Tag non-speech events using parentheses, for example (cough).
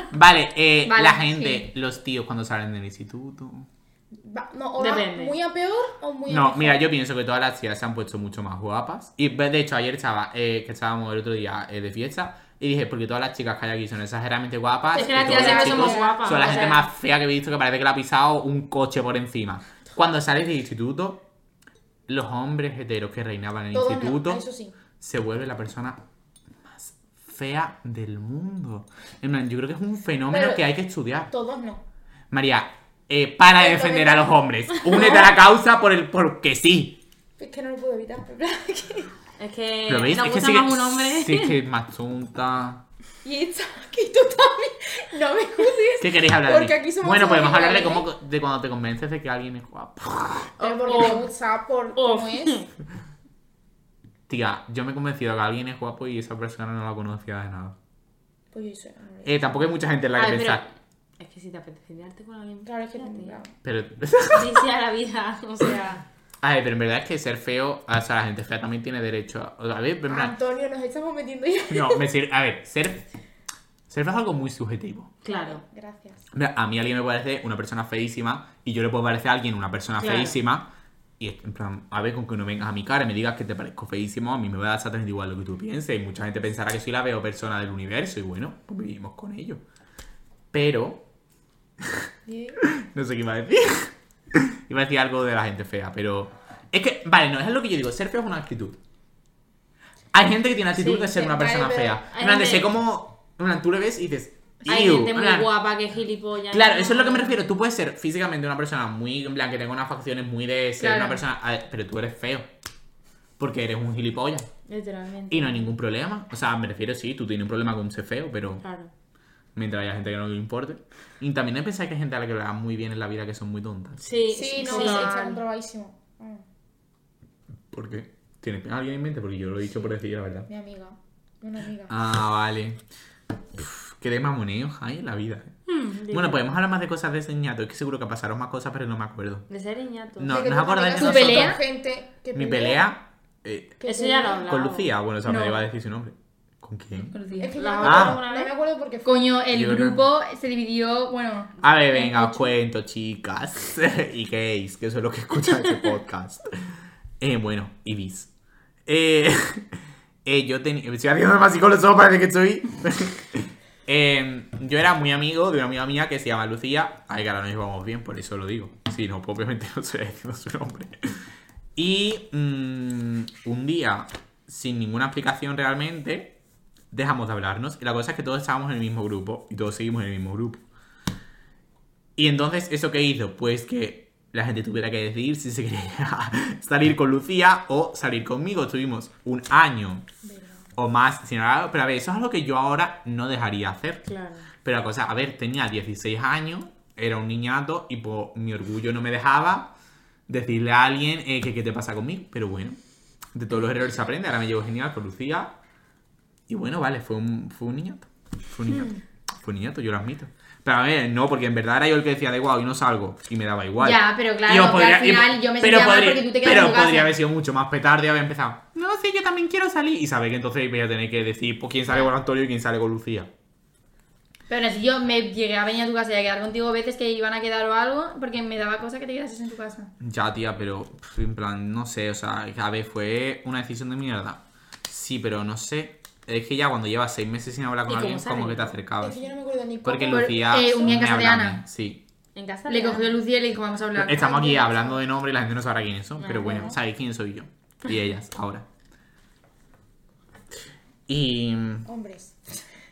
Vale, eh, Vale, la sí. gente, los tíos cuando salen del instituto. Va- no, o va Depende. muy a peor o muy a No, mejor. mira, yo pienso que todas las tías se han puesto mucho más guapas. Y de hecho, ayer estaba, eh, que estábamos el otro día eh, de fiesta. Y dije, porque todas las chicas que hay aquí son exageradamente guapas. Es que y las todos tías siempre los somos chicos guapas. Son la o gente sea, más fea que he visto que parece que la ha pisado un coche por encima. Cuando sales del instituto, los hombres heteros que reinaban en el Todos no, instituto eso sí. se vuelve la persona más fea del mundo. En plan, yo creo que es un fenómeno Pero- que hay que estudiar. Todos no. María, eh, para de Pero- defender a los hombres. Únete a la causa por el porque sí. Es que no lo puedo evitar. en plan, (laughs) que- Es que ¿Lo veis? nos Es que Eh, gusta sí que, más un hombre. sí, es (laughs) que es más tonta. y esta, que tú también. No me juzgues. ¿Qué queréis hablar? de Porque mí? aquí somos bueno, todos podemos hablar de, iguales, cómo, de cuando te convences de que alguien es guapo. Pero porque (laughs) Oh. me gusta por cómo Oh. es. (laughs) Tía, yo me he convencido de que alguien es guapo y esa persona no la conocía de nada. Pues yo soy hombre. Eh, tampoco hay mucha gente en la A que ver, pero- pensar. Es que si te apetece liarte con alguien. Claro, es que líate. claro. Pero... (laughs) Dice a la vida, (laughs) o sea. A ver, pero en verdad es que ser feo, o sea, la gente fea también tiene derecho a... A ver, en plan- Antonio, nos estamos metiendo ya. No, me sir- a ver, ser... Ser feo es algo muy subjetivo. Claro. Gracias. Mira, A mí alguien me parece una persona feísima y yo le puedo parecer a alguien una persona Claro. feísima. Y es en plan, a ver, con que no vengas a mi cara y me digas que te parezco feísimo, a mí me va a dar exactamente igual lo que tú pienses. Y mucha gente pensará que soy la peor persona del universo. Y bueno, pues vivimos con ello. Pero, Y- (laughs) no sé qué iba a decir. (laughs) iba a decir algo de la gente fea, pero. Es que, vale, no, es lo que yo digo. Ser feo es una actitud. Hay gente que tiene actitud Sí, de ser sí, una vale, persona pero fea. hay En plan, de gente- ser como. En plan, tú le ves y dices. Hay "Ew", gente en muy plan, guapa que es gilipollas. Claro, ¿no? eso es lo que me refiero. Tú puedes ser físicamente una persona muy en plan que tenga unas facciones muy de ser Claro. una persona, a ver, pero tú eres feo. Porque eres un gilipollas Literalmente. y no hay ningún problema. O sea, me refiero sí, tú tienes un problema con ser feo, pero Claro. mientras haya gente que no le importe. Y también he pensado que hay gente a la que le va muy bien en la vida que son muy tontas. Sí, Sí, no, sí. está está comprobadísimo. Ah, ¿Por qué? ¿Tienes a alguien en mente? Porque yo lo he dicho por decir la verdad. mi amiga. Una amiga. Ah, vale. Uf, qué de mamoneos hay en la vida. eh. Mm, Bueno, podemos hablar más de cosas de ese ñato. Es que seguro que pasaron más cosas, pero no me acuerdo. De ser niñato. No, De que ¿nos tú acordáis de te nosotros? metas con ¿Tu pelea? gente que Mi pelea... eh, que Eso ya lo pelea. hablamos. Con Lucía, bueno, o sea, No. me iba a decir su nombre. ¿Con quién? Es que yo La- no, Ah. no me acuerdo porque fue. Coño, el Yo no. grupo se dividió, bueno, A ver, venga, os cuento, chicas. (laughs) y gays, que eso es lo que escuchan este podcast. Eh, bueno, y bis. Eh, (laughs) eh, yo tenía. Estoy haciendo más con los ojos, parece que estoy. (laughs) Eh, yo era muy amigo de una amiga mía que se llama Lucía. Ay, que ahora nos llevamos bien, por eso lo digo. Si no, pues obviamente (laughs) no estoy diciendo su nombre. Y mm, un día, sin ninguna explicación realmente, dejamos de hablarnos. Y la cosa es que todos estábamos en el mismo grupo y todos seguimos en el mismo grupo. Y entonces, ¿eso qué hizo? Pues que la gente tuviera que decidir si se quería salir con Lucía o salir conmigo. Tuvimos un año o más sin hablar. Pero a ver, eso es algo que yo ahora no dejaría hacer. Claro. Pero la cosa, a ver, tenía 16 años, era un niñato y por mi orgullo no me dejaba decirle a alguien eh, que qué te pasa conmigo. Pero bueno, de todos los errores se aprende. Ahora me llevo genial con Lucía. Y bueno, vale, fue un, fue un niñato. Fue un niñato. Hmm. Fue un niñato, yo lo admito. Pero a ver, no, porque en verdad era yo el que decía de guau y no salgo. Y me daba igual. Ya, pero claro, Y os que al final yo me pero sentía mal podría- porque tú te quedas Pero en tu casa. podría haber sido mucho más petardo y haber empezado. No sé, yo también quiero salir. Y sabéis que entonces voy a tener que decir pues, quién sale con Antonio y quién sale con Lucía. Pero si yo me llegué a venir a tu casa y a quedar contigo veces que iban a quedar o algo, porque me daba cosa que te quedases en tu casa. Ya, tía, pero pf, en plan, no sé, o sea, a ver, fue una decisión de mierda. Sí, pero no sé. Es que ya cuando llevas seis meses sin hablar ¿Y con cómo alguien, como saben? que te Es acercabas. que yo no me acuerdo ni cómo. Porque Por- Lucía. eh, un día en me casa de habla a mí, Ana. Sí. Pues En casa. Le de- cogió Lucía y le dijo, vamos a hablar. Estamos aquí Ay, hablando de nombre y la gente no sabrá quiénes son, Ah, pero bueno, bueno. sabéis quién soy yo. Y ellas, ahora. Y. Mm, Hombres.